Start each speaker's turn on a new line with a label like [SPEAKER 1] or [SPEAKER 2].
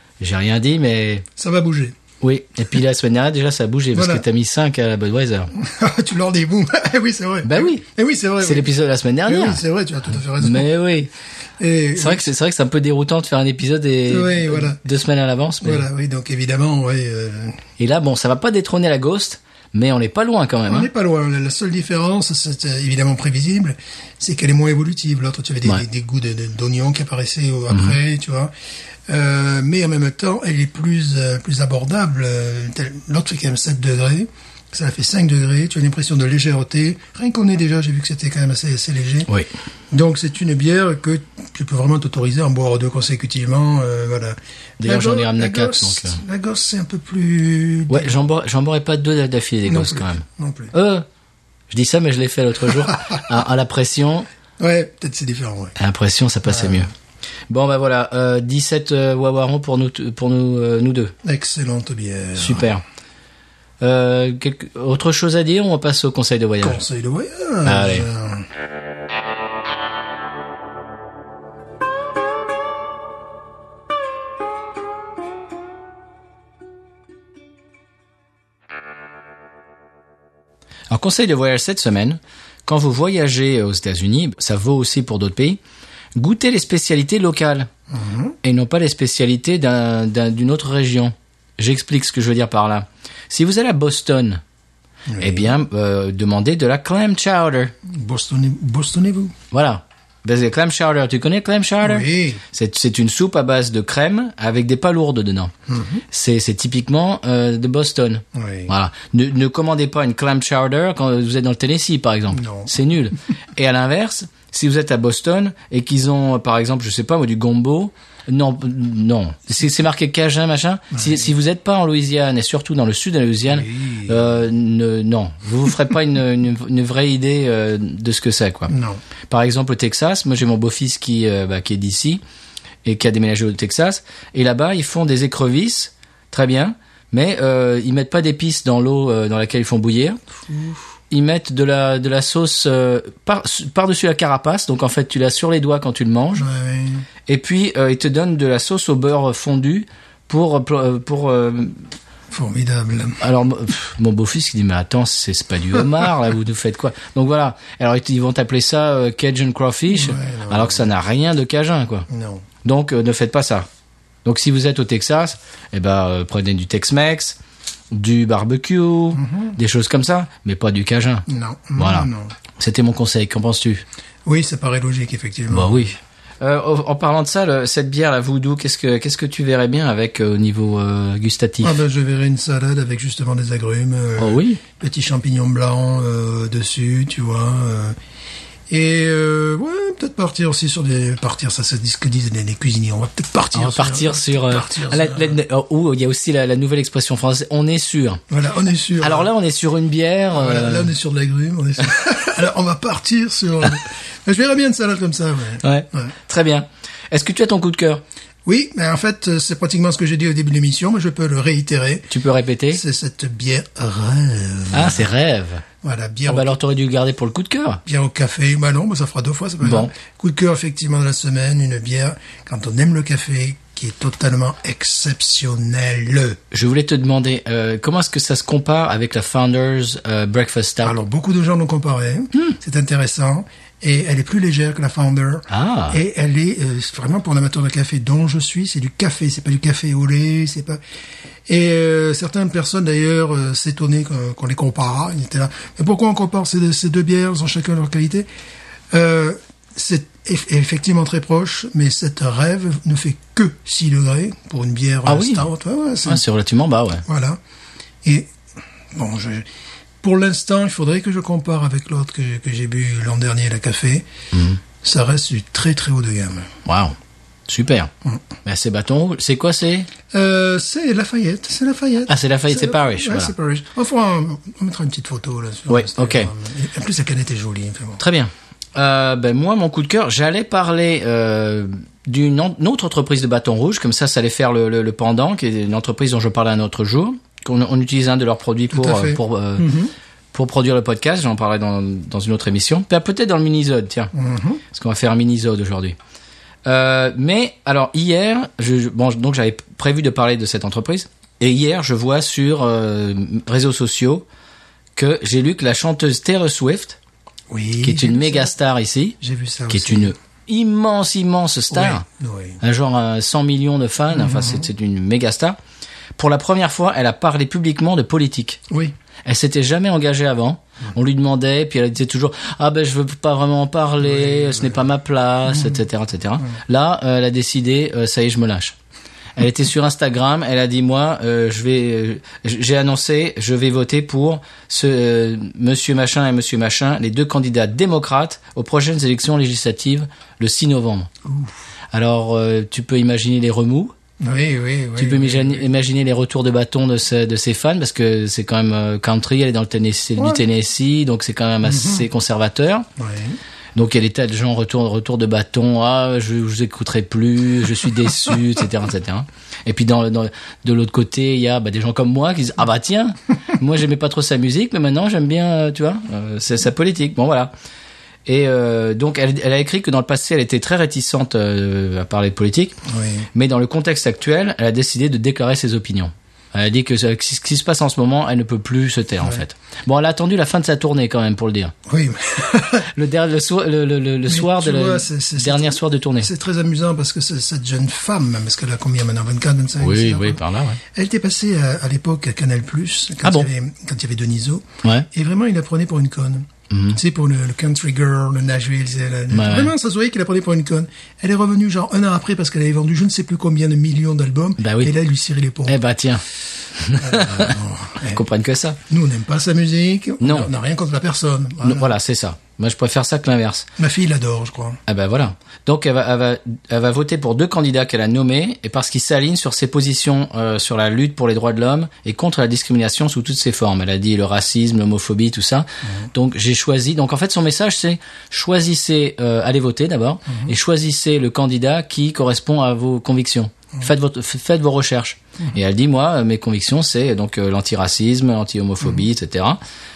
[SPEAKER 1] J'ai rien dit, mais...
[SPEAKER 2] Ça va bouger.
[SPEAKER 1] Oui, et puis la semaine dernière, déjà, ça a bougé, parce
[SPEAKER 2] Voilà.
[SPEAKER 1] que t'as mis 5 à la Budweiser.
[SPEAKER 2] tu leur dis, boum. Eh oui, c'est vrai.
[SPEAKER 1] Bah oui.
[SPEAKER 2] Eh oui, c'est vrai.
[SPEAKER 1] C'est
[SPEAKER 2] oui.
[SPEAKER 1] l'épisode de la semaine
[SPEAKER 2] Eh
[SPEAKER 1] dernière.
[SPEAKER 2] oui, c'est vrai, tu as tout à fait raison.
[SPEAKER 1] Ah Mais oui,
[SPEAKER 2] Et
[SPEAKER 1] c'est vrai que c'est c'est vrai que c'est un peu déroutant de faire un épisode et
[SPEAKER 2] Oui, voilà.
[SPEAKER 1] deux semaines à l'avance. Mais...
[SPEAKER 2] Voilà, oui, donc évidemment, ouais, euh,
[SPEAKER 1] Et là, bon, ça va pas détrôner la Ghost, mais on n'est pas loin quand même.
[SPEAKER 2] on
[SPEAKER 1] hein.
[SPEAKER 2] n'est pas loin. La la seule différence, c'est euh, évidemment prévisible, c'est qu'elle est moins évolutive. L'autre, tu avais des,
[SPEAKER 1] Ouais. Mhm.
[SPEAKER 2] des- des goûts de- de- d'oignons qui apparaissaient au- après, tu vois. Euh, mais en même temps, elle est plus euh, plus abordable. euh, tel- L'autre fait quand même 7 degrés. Ça a fait 5 degrés. Tu as l'impression de légèreté. Rien qu'on est déjà, j'ai vu que c'était quand même assez, assez léger.
[SPEAKER 1] Oui.
[SPEAKER 2] Donc c'est une bière que tu peux vraiment t'autoriser à en boire deux consécutivement. euh, voilà.
[SPEAKER 1] D'ailleurs,
[SPEAKER 2] La
[SPEAKER 1] j'en ai
[SPEAKER 2] go-
[SPEAKER 1] ramené
[SPEAKER 2] la
[SPEAKER 1] quatre,
[SPEAKER 2] Ghost-
[SPEAKER 1] donc, euh.
[SPEAKER 2] La gosse, c'est un peu plus...
[SPEAKER 1] Ouais, j'en boirais j'en boirais pas deux d'affilée des
[SPEAKER 2] Non
[SPEAKER 1] Ghosts
[SPEAKER 2] plus,
[SPEAKER 1] quand même.
[SPEAKER 2] Non plus.
[SPEAKER 1] Euh, je dis ça, mais je l'ai fait l'autre jour à, à la pression.
[SPEAKER 2] Ouais, peut-être c'est différent, ouais.
[SPEAKER 1] À la pression, ça passait mieux. Bon, bah voilà, euh, 17 euh, Wawarons pour nous t- pour nous euh, nous deux.
[SPEAKER 2] Excellente bière.
[SPEAKER 1] Super. Euh, quelque- Autre chose à dire ou on passe au conseil de voyage
[SPEAKER 2] Conseil de voyage.
[SPEAKER 1] Allez. Alors, conseil de voyage cette semaine, quand vous voyagez aux États-Unis, ça vaut aussi pour d'autres pays, goûtez les spécialités locales et non pas les spécialités d'un- d'un- d'une autre région. J'explique ce que je veux dire par là. Si vous allez à Boston, eh bien, euh, demandez de la clam chowder.
[SPEAKER 2] Bostonez- Bostonez-vous.
[SPEAKER 1] Voilà. Parce que clam chowder, tu connais clam chowder
[SPEAKER 2] Oui.
[SPEAKER 1] C'est c'est une soupe à base de crème avec des palourdes dedans. C'est c'est typiquement euh, de Boston.
[SPEAKER 2] Mhm. Oui.
[SPEAKER 1] Voilà. Ne, ne commandez pas une clam chowder quand vous êtes dans le Tennessee, par exemple.
[SPEAKER 2] Non.
[SPEAKER 1] C'est nul. et à l'inverse, si vous êtes à Boston et qu'ils ont, euh, par exemple, je sais pas, moi, du gombo, non, p- non. C'est c'est marqué Cajun, machin. Si, si vous n'êtes pas en Louisiane et surtout dans le sud de la Louisiane,
[SPEAKER 2] Oui.
[SPEAKER 1] euh, ne- non, vous vous ferez pas une, une, une vraie idée euh, de ce que c'est, quoi.
[SPEAKER 2] Non.
[SPEAKER 1] Par exemple, au Texas, moi j'ai mon beau-fils qui, euh, bah, qui est d'ici et qui a déménagé au Texas. Et là-bas, ils font des écrevisses, très bien, mais euh, ils mettent pas d'épices dans l'eau euh, dans laquelle ils font bouillir. Ils mettent de la, de la sauce euh, par- par-dessus la carapace, donc en fait tu l'as sur les doigts quand tu le manges.
[SPEAKER 2] Ouais.
[SPEAKER 1] Et puis euh, ils te donnent de la sauce au beurre fondu pour... pour, pour, euh,
[SPEAKER 2] Formidable.
[SPEAKER 1] alors m- pff, mon beau-fils il dit mais attends c'est c'est pas du homard là vous nous faites quoi donc voilà alors ils ils vont appeler ça euh, Cajun crawfish alors que ça n'a rien de Cajun quoi
[SPEAKER 2] Non.
[SPEAKER 1] donc euh, ne faites pas ça donc si vous êtes au Texas eh ben euh, prenez du Tex-Mex du barbecue des choses comme ça mais pas du Cajun
[SPEAKER 2] Non.
[SPEAKER 1] voilà
[SPEAKER 2] Non, non.
[SPEAKER 1] c'était mon conseil qu'en penses-tu
[SPEAKER 2] Oui, ça paraît logique, effectivement.
[SPEAKER 1] bah oui Euh, en en parlant de ça, le- cette bière, la voodoo, qu'est-ce que qu'est-ce que tu verrais bien avec euh, au niveau euh, gustatif
[SPEAKER 2] Ah ben, je verrai une salade avec justement des agrumes. euh,
[SPEAKER 1] Oh oui,
[SPEAKER 2] petits champignons blancs euh, dessus, tu vois. euh. et euh, ouais, peut-être partir aussi sur des partir ça c'est ce que disent les, les cuisiniers. On va peut-être partir.
[SPEAKER 1] On va partir sur. euh,
[SPEAKER 2] partir
[SPEAKER 1] la-
[SPEAKER 2] sur-
[SPEAKER 1] la- la- où il y a aussi la, la nouvelle expression française. On est sûr.
[SPEAKER 2] Voilà, on est sûr.
[SPEAKER 1] Alors là, on est sur une bière. euh,
[SPEAKER 2] Voilà, là on est sur de l'agrumes. On est sur... Alors on va partir euh, sur. je verrais bien une salade comme ça. Ouais.
[SPEAKER 1] ouais. Très bien. Est-ce que tu as ton coup de cœur
[SPEAKER 2] Oui, mais en fait, euh, c'est pratiquement ce que j'ai dit au début de l'émission, mais je peux le réitérer.
[SPEAKER 1] Tu peux répéter
[SPEAKER 2] C'est cette bière rêve.
[SPEAKER 1] Ah, c'est rêve.
[SPEAKER 2] Voilà,
[SPEAKER 1] Ah
[SPEAKER 2] bière,
[SPEAKER 1] bah
[SPEAKER 2] au,
[SPEAKER 1] alors t'aurais dû le garder pour le coup de cœur.
[SPEAKER 2] bière au café. Bah non, bah ça fera deux fois, ça peut
[SPEAKER 1] Bon.
[SPEAKER 2] Coup de cœur, effectivement, de la semaine, une bière, quand on aime le café, qui est totalement exceptionnelle.
[SPEAKER 1] Je voulais te demander euh, comment est-ce que ça se compare avec la Founders euh, Breakfast Stout.
[SPEAKER 2] Alors, beaucoup de gens l'ont comparée.
[SPEAKER 1] Hmm.
[SPEAKER 2] C'est intéressant. Et elle est plus légère que la Founder.
[SPEAKER 1] Ah.
[SPEAKER 2] Et elle est euh, vraiment pour un amateur de café dont je suis, c'est du café, c'est pas du café au lait, c'est pas. Et euh, certaines personnes d'ailleurs euh, s'étonnaient qu'on qu'on les compara. Ils étaient là. Mais pourquoi on compare ces deux, ces deux bières Elles ont chacun leur qualité. Euh, c'est eff- effectivement très proche, mais cette rêve ne fait que 6 degrés pour une bière
[SPEAKER 1] Ah
[SPEAKER 2] euh,
[SPEAKER 1] oui.
[SPEAKER 2] stout. Ouais, ouais, c'est-
[SPEAKER 1] Ah, c'est relativement bas, ouais.
[SPEAKER 2] voilà. Et bon, je, pour l'instant, il faudrait que je compare avec l'autre que, que j'ai bu l'an dernier, la café.
[SPEAKER 1] Mhm.
[SPEAKER 2] Ça reste du très très haut de gamme.
[SPEAKER 1] Waouh, super. Ben, c'est bâton rouge. C'est quoi c'est
[SPEAKER 2] Euh, c'est Lafayette, c'est Lafayette.
[SPEAKER 1] Ah, c'est Lafayette, c'est Parrish,
[SPEAKER 2] Ouais,
[SPEAKER 1] voilà.
[SPEAKER 2] c'est Parrish. Enfin, on, on mettra une petite photo là. Sur
[SPEAKER 1] Ouais,
[SPEAKER 2] Instagram.
[SPEAKER 1] ok.
[SPEAKER 2] Et- En plus, la canette est jolie. enfin bon.
[SPEAKER 1] Très bien. Euh, ben moi, mon coup de cœur, j'allais parler euh, d'une en- une autre entreprise de bâton rouge, comme ça, ça allait faire le, le- le pendant, qui est une entreprise dont je parlais un autre jour, qu'on on utilise un de leurs produits pour
[SPEAKER 2] à fait. Mhm.
[SPEAKER 1] euh, pour euh, pour produire le podcast. J'en parlerai dans, dans une autre émission, Ben, peut-être dans le mini-zode, tiens, parce qu'on va faire un mini-zode aujourd'hui. Euh, mais alors hier, je, je- bon, je- donc j'avais prévu de parler de cette entreprise, et hier, je vois sur euh, réseaux sociaux que j'ai lu que la chanteuse Taylor Swift
[SPEAKER 2] Oui.
[SPEAKER 1] qui est
[SPEAKER 2] j'ai
[SPEAKER 1] une
[SPEAKER 2] vu
[SPEAKER 1] méga
[SPEAKER 2] ça.
[SPEAKER 1] star ici,
[SPEAKER 2] J'ai vu ça.
[SPEAKER 1] qui est
[SPEAKER 2] aussi.
[SPEAKER 1] une immense, immense star,
[SPEAKER 2] Oui, oui.
[SPEAKER 1] un genre euh, 100 millions de fans, enfin c'est c'est une méga star. Pour la première fois, elle a parlé publiquement de politique.
[SPEAKER 2] Oui.
[SPEAKER 1] Elle s'était jamais engagée avant. On lui demandait, puis elle disait toujours ah ben je veux pas vraiment en parler, ce n'est pas ma place, etc., etc. Là, euh, elle a décidé euh, ça y est, je me lâche. Elle était sur Instagram, elle a dit moi euh, je vais euh, j- j'ai annoncé je vais voter pour ce euh, monsieur machin et monsieur machin, les deux candidats démocrates aux prochaines élections législatives le 6 novembre. Alors euh, tu peux imaginer les remous.
[SPEAKER 2] Oui, oui, oui.
[SPEAKER 1] Tu peux
[SPEAKER 2] oui.
[SPEAKER 1] imaginer, imaginer les retours de bâton de, ce- de ses fans parce que c'est quand même euh, country, elle est dans le Tennessee, du Tennessee, donc c'est quand même
[SPEAKER 2] Mhm.
[SPEAKER 1] assez conservateur.
[SPEAKER 2] Oui.
[SPEAKER 1] Donc il y a des tas de gens retour, retour de bâton, ah je, je vous écouterai plus, je suis déçu, etc., etc. Et puis dans, le- dans le- de l'autre côté, il y a bah, des gens comme moi qui disent ah bah tiens, moi j'aimais pas trop sa musique, mais maintenant j'aime bien, euh, tu vois, euh, c'est sa politique. Bon voilà. Et euh, donc elle, elle a écrit que dans le passé elle était très réticente euh, à parler de politique,
[SPEAKER 2] Oui.
[SPEAKER 1] mais dans le contexte actuel, elle a décidé de déclarer ses opinions. Elle a dit que ce ce qui se passe en ce moment, elle ne peut plus se taire en fait. Bon, elle a attendu la fin de sa tournée quand même pour le dire.
[SPEAKER 2] Oui.
[SPEAKER 1] Le, der- le, so- le, le- le- le soir
[SPEAKER 2] tu
[SPEAKER 1] de la
[SPEAKER 2] vois, c'est- c'est-
[SPEAKER 1] dernière soir de tournée.
[SPEAKER 2] C'est très amusant parce que c'est- cette jeune femme, parce qu'elle a combien maintenant 24, 25 je sais
[SPEAKER 1] Oui,
[SPEAKER 2] pas
[SPEAKER 1] oui,
[SPEAKER 2] quoi.
[SPEAKER 1] par là, ouais.
[SPEAKER 2] Elle était passée à, à l'époque à Canal+, quand,
[SPEAKER 1] Ah bon
[SPEAKER 2] il y avait, quand il y avait Deniso,
[SPEAKER 1] Ouais.
[SPEAKER 2] et vraiment, il la prenait pour une conne. Tu sais, pour le, le country girl, le Nashville, c'est la-
[SPEAKER 1] Mhm. ouais.
[SPEAKER 2] vraiment, ça se voyait qu'il la prenait pour une conne. Elle est revenue genre un an après parce qu'elle avait vendu je ne sais plus combien de millions d'albums,
[SPEAKER 1] Bah oui.
[SPEAKER 2] et là, elle lui cirait les pompes.
[SPEAKER 1] Eh bah tiens,
[SPEAKER 2] Eh,
[SPEAKER 1] ils comprennent que ça.
[SPEAKER 2] Nous, on n'aime pas sa musique,
[SPEAKER 1] Non.
[SPEAKER 2] on n'a rien contre la personne. Voilà.
[SPEAKER 1] Non, Voilà, c'est ça. Moi, je préfère ça que l'inverse.
[SPEAKER 2] Ma fille l'adore, je crois.
[SPEAKER 1] Ah ben voilà. Donc elle va, elle va, elle va voter pour deux candidats qu'elle a nommés et parce qu'ils s'alignent sur ses positions euh, sur la lutte pour les droits de l'homme et contre la discrimination sous toutes ses formes. Elle a dit le racisme, l'homophobie, tout ça. Donc j'ai choisi. Donc en fait son message c'est choisissez, euh, allez voter d'abord et choisissez le candidat qui correspond à vos convictions. Faites, votre, f- faites vos recherches. Et elle dit, moi, euh, mes convictions, c'est donc euh, l'antiracisme, l'anti-homophobie, etc.